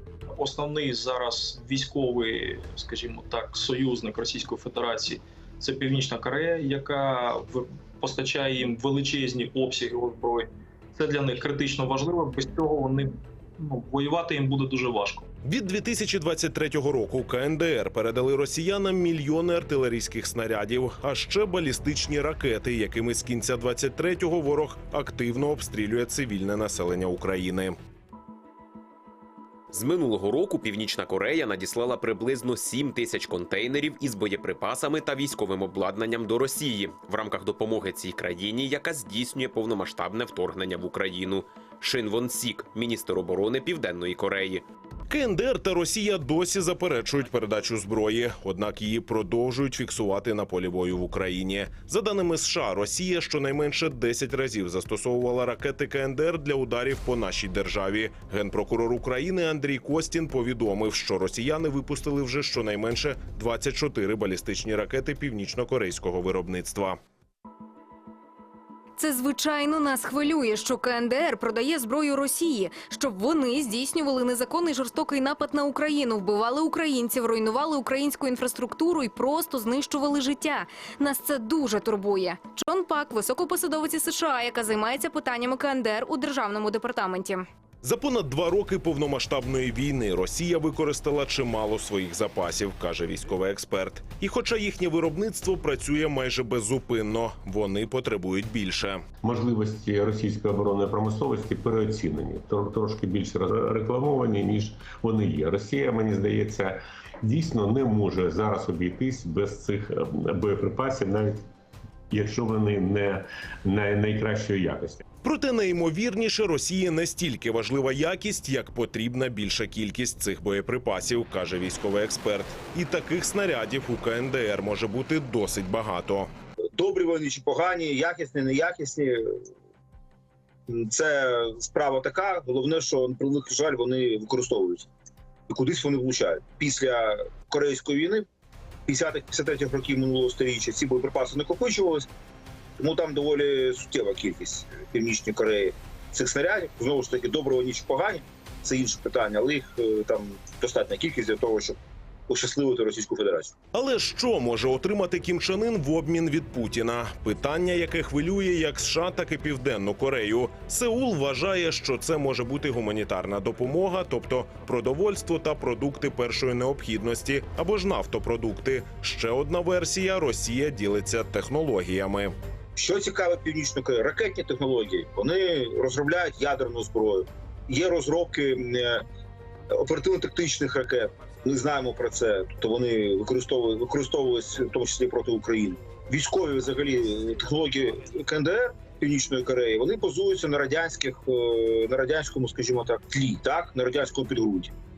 Основний зараз військовий, скажімо так, союзник Російської Федерації це Північна Корея, яка постачає їм величезні обсяги озброєнь. Це для них критично важливо. Без цього вони ну, воювати їм буде дуже важко. Від 2023 року КНДР передали росіянам мільйони артилерійських снарядів, а ще балістичні ракети, якими з кінця 23-го ворог активно обстрілює цивільне населення України. З минулого року Північна Корея надіслала приблизно 7 тисяч контейнерів із боєприпасами та військовим обладнанням до Росії в рамках допомоги цій країні, яка здійснює повномасштабне вторгнення в Україну. Шин Вон Сік, міністр оборони Південної Кореї. КНДР та Росія досі заперечують передачу зброї, однак її продовжують фіксувати на полі бою в Україні. За даними США, Росія щонайменше 10 разів застосовувала ракети КНДР для ударів по нашій державі. Генпрокурор України Андрій Костін повідомив, що росіяни випустили вже щонайменше 24 балістичні ракети північно-корейського виробництва. Це звичайно нас хвилює, що КНДР продає зброю Росії, щоб вони здійснювали незаконний жорстокий напад на Україну, вбивали українців, руйнували українську інфраструктуру і просто знищували життя. Нас це дуже турбує. Чон Пак, високопосадовець США, яка займається питаннями КНДР у державному департаменті. За понад два роки повномасштабної війни Росія використала чимало своїх запасів, каже військовий експерт. І хоча їхнє виробництво працює майже беззупинно, вони потребують більше. можливості російської оборонної промисловості переоцінені, тр- трошки більше рекламовані, ніж вони є. Росія, мені здається, дійсно не може зараз обійтись без цих е, боєприпасів, навіть якщо вони не най- найкращої якості. Проте найімовірніше Росії не стільки важлива якість, як потрібна більша кількість цих боєприпасів, каже військовий експерт. І таких снарядів у КНДР може бути досить багато. добрі вони чи погані, якісні, неякісні. Це справа така. Головне, що на превеликий жаль, вони використовуються і кудись вони влучають. Після корейської війни, 50-х, 53-х років минулого століття, ці боєприпаси накопичувалися, тому там доволі суттєва кількість Північної Кореї цих снарядів. Знову ж таки, доброго ніч погані. Це інше питання, але їх е, там достатня кількість для того, щоб ощасливити Російську Федерацію. Але що може отримати Кім Чен Ын в обмін від Путіна? Питання, яке хвилює як США, так і Південну Корею. Сеул вважає, що це може бути гуманітарна допомога, тобто продовольство та продукти першої необхідності або ж нафтопродукти. Ще одна версія: Росія ділиться технологіями. Що цікаве Північної Кореї? Ракетні технології. Вони розробляють ядерну зброю. Є розробки е, оперативно-тактичних ракет. Ми знаємо про це. Тобто вони використовують використовувалися в тому числі проти України. Військові взагалі технології КНДР Північної Кореї вони базуються на радянських е, на радянському, скажімо так, тлі, так на радянському підґрунті.